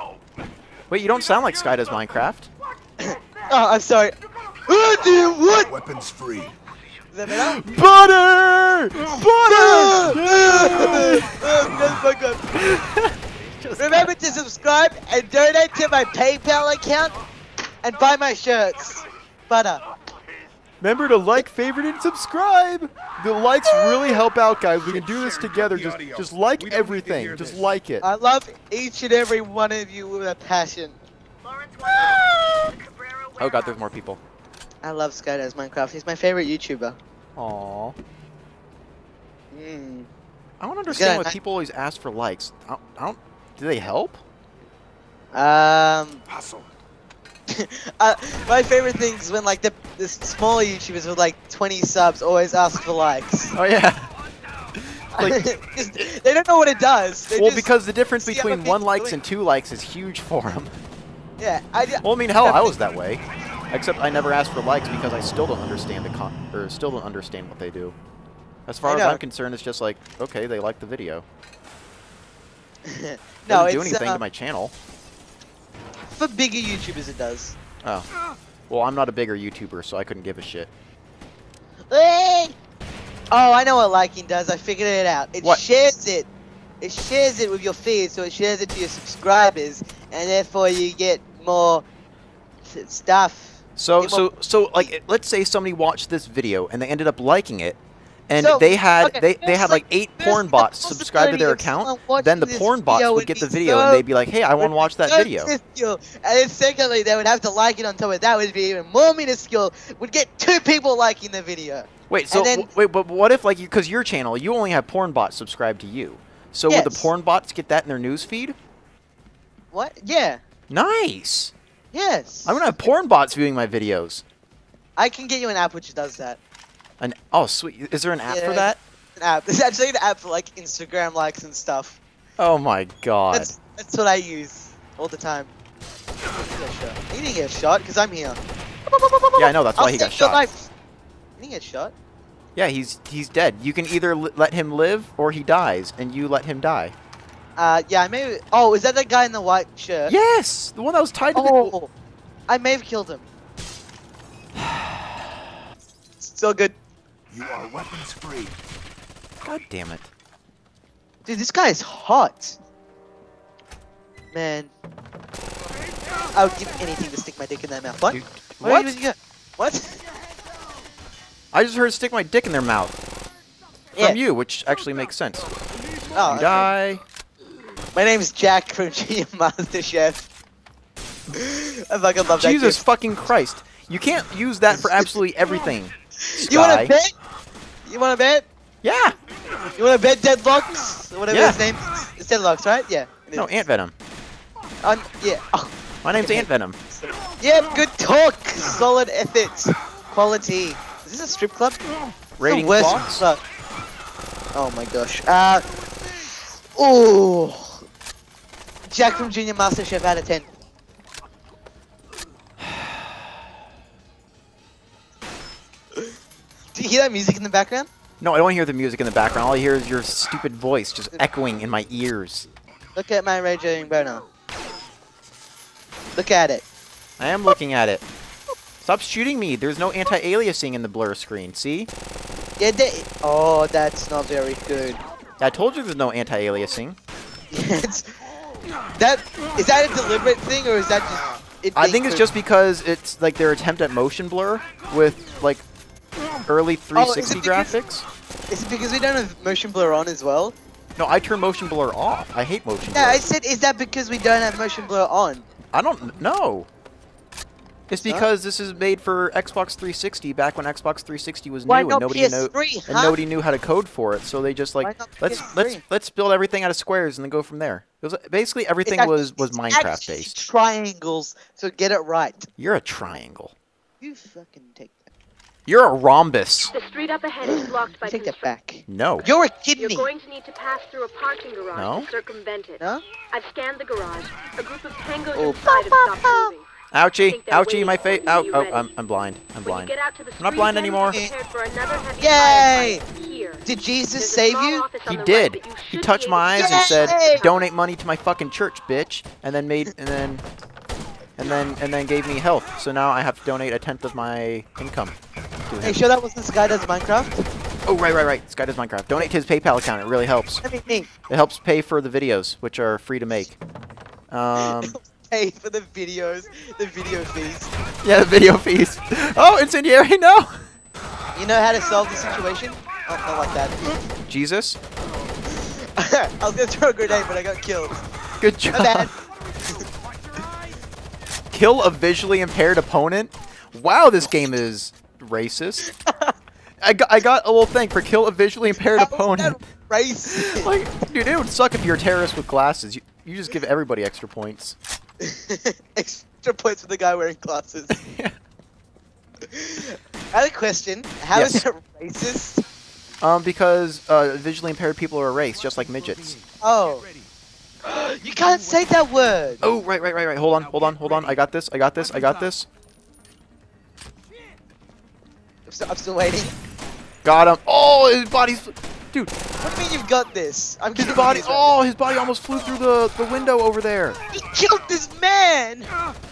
Wait, you don't sound like Sky does Minecraft. Oh, I'm sorry. Oh, dude, what? Weapons free. Is that better? Butter! Butter! oh. Remember to subscribe and donate to my PayPal account and buy my shirts. Butter. Remember to like, favorite, and subscribe. The likes really help out, guys. We can do this together. Just, just like We don't need to everything. Just like it. I love each and every one of you with a passion. Oh god, there's more people. I love Sky does Minecraft. He's my favorite YouTuber. Aww. Mm. I don't understand why people always ask for likes. I don't, I don't. Do they help? Um, Hustle. uh, my favorite thing is when like the, the smaller YouTubers with like 20 subs always ask for likes. Oh yeah. Like- they don't know what it does. They well, because the difference between one likes and two likes is huge for them. yeah, I, Well, I mean, hell, I was that way. Except I never asked for likes because I still don't understand the con or still don't understand what they do. As far as. I'm concerned, it's just like, okay, they like the video. no, Doesn't do anything uh, to my channel. For bigger YouTubers it does. Oh. Well, I'm not a bigger YouTuber, so I couldn't give a shit. Hey! Oh, I know what liking does. I figured it out. It What? shares it. It shares it with your feed, so it shares it to your subscribers, and therefore you get more stuff. So so so like let's say somebody watched this video and they ended up liking it and So, they had okay, they, they had like- like eight porn bots subscribed to their possibility of someone account, then the porn bots would get the video so and they'd be like, "Hey, I want to watch that video." minuscule. And then secondly, they would have to like it on top of that, would be even more minuscule. Would get two people liking the video. Wait, so then- wait, but what if like you cuz your channel, you only have porn bots subscribed to you. So would the porn bots get that in their news feed? What? Yeah. Nice. Yes. I'm to have porn bots viewing my videos. I can get you an app which does that. And oh, sweet. Is there an app for that? An app. There's actually an app for like Instagram likes and stuff. Oh my god. That's that's what I use all the time. He didn't get a shot because I'm here. Yeah, I know, that's why I'll he got shot. life. He didn't get shot. Yeah, he's he's dead. You can either let him live or he dies, and you let him die. Uh, yeah, I may. Oh, is that the guy in the white shirt? Yes, the one that was tied to the. Oh, I may have killed him. Still good, You are weapons free. God damn it! dude. This guy is hot. Man, I would give anything to stick my dick in that mouth. What? Dude, Where what? did you go? What? I just heard stick my dick in their mouth Yeah. from you, which actually makes sense. Oh, You okay. die. My name's Jack from Junior Master Chef. I fucking love that. Jesus kid. fucking Christ! You can't use that for absolutely everything. You want Sky. to bet? You want to bet? Yeah. You want to bet Deadlox? Whatever Yeah. his name is. It's Deadlox, right? Yeah. No. AntVenom. Yeah. Oh, My name's AntVenom. yeah, good talk. Solid ethics. Quality. Is this a strip club? It's the Rating worst club. Oh my gosh. Uh. Oh. Jack from Junior Master Chef out of 10. Do you hear that music in the background? No, I don't hear the music in the background. All I hear is your stupid voice just echoing in my ears. Look at my raging boner. Look at it. I am looking at it. Stop shooting me. There's no anti-aliasing in the blur screen. See? Yeah, they- oh, that's not very good. I told you there's no anti-aliasing. it's, that is that a deliberate thing or is that just? It I think it's just because it's like their attempt at motion blur with like early 360 Oh, because- graphics. Is it because we don't have motion blur on as well? No, I turn motion blur off. I hate motion Yeah, blur. I said, is that because we don't have motion blur on? I don't know. It's because this is made for Xbox 360 back when Xbox 360 was Why new and nobody know PS3, and huh? nobody knew how to code for it. So they just like let's PS3? let's let's build everything out of squares and then go from there. It was basically everything was actually- was it's Minecraft based. Triangles, so get it right. You're a triangle. You fucking take. You're a rhombus. The street up ahead is blocked by Take that back. No. You're a You're kidney. going to need to pass through a parking garage No. to circumvent it. No? I've scanned the garage. A group of tangos Oh. inside have stopped moving. Ouchie, ouchie, my face. you. Ow, oh. oh I'm, I'm blind. I'm blind. you get out to the I'm not blind anymore. be prepared for another heavy Yay! Did Jesus save you? He did. right, but you He touched my eyes and said, "Donate money to my fucking church, bitch," and then made and then and then and then gave me health. So now I have to donate a tenth of my income to Hey, him. sure that wasn't Sky Does Minecraft? Oh, right, right, right. This guy does Minecraft. Donate to his PayPal account. It really helps. I mean, me. It helps pay for the videos, which are free to make. Um, Pay for the videos, the video fees. yeah, the video fees. Oh, incendiary, no! You know You know how to solve the situation? Oh, not like that. Jesus, I was gonna throw a grenade, but I got killed. good job. Kill a visually impaired opponent. Wow, this game is racist. I got, I got a little thing for kill a visually impaired How is opponent. Race. Like, dude, it would suck if you're a terrorist with glasses. You, you just give everybody extra points. Extra points for the guy wearing glasses. yeah. I have a question. How is Yes. it racist? um, because uh, visually impaired people are a race, just like midgets. Oh. you can't say that word. Oh, right, right, right, right. Hold on, hold on, hold on. I got this. I got this. I got this. I'm still, waiting. Got him. Oh, his body's, dude. What do you mean you've got this? I'm His body. sir. Oh, his body almost flew through the the window over there. He killed this man!